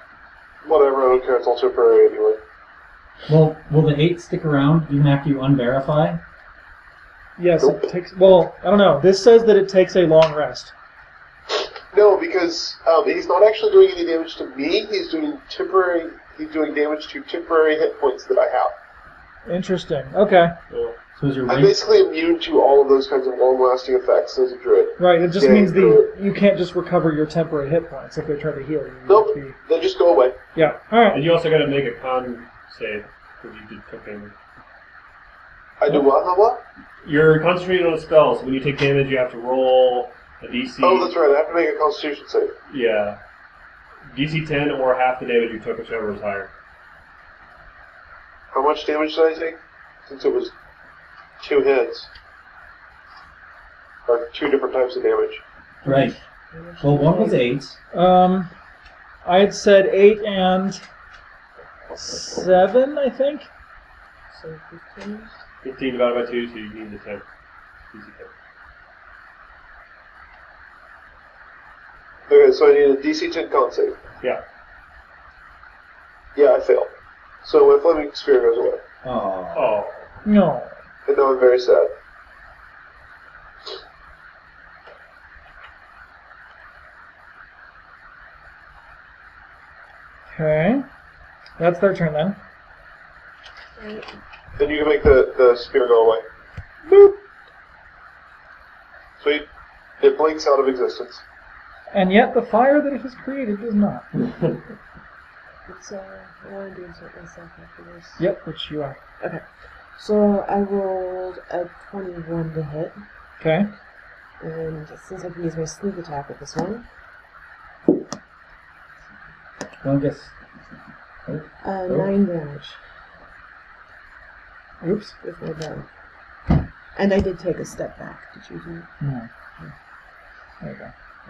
Whatever, I don't care. It's all temporary anyway. Well, will the eight stick around even after you unverify? Yes, it takes. Well, I don't know. This says that it takes a long rest. No, because um, he's not actually doing any damage to me. He's doing temporary. He's doing damage to temporary hit points that I have. Interesting. Okay. uh, So is your I'm weight? basically immune to all of those kinds of long-lasting effects as a druid. Right, it just Yeah, means the sure. you can't just recover your temporary hit points if they try to heal you. You Nope. have to be- They just go away. Yeah. All right. And you also got to make a con save because you did took damage. I do what? Huh, what? You're concentrating on a spell, so when you take damage, you have to roll a DC. Oh, that's right. I have to make a Constitution save. Yeah. DC 10 or half the damage you took, whichever is higher. How much damage did I take? Since it was two hits, or two different types of damage. Right. Well, one was eight. Um, I had said eight and seven, I think. so 15. 15 divided by 2, so you need the 10. DC 10. Okay, so I need a DC 10 con save. Yeah. Yeah, I fail. So my flaming spear goes away, Oh. Oh. No. and now I'm very sad. Okay. That's their turn then. Right. Then you can make the, the spear go away. Boop. Sweet. It blinks out of existence. And yet the fire that it has created does not. So, uh, I wanted to insert myself after this. Yep, which you are. So, I rolled a 21 to hit. Okay. And since I can use my sneak attack with this one, Well, I guess. uh, Oh. 9 damage Oops. with my bow. And I did take a step back. Did you do No. There you go.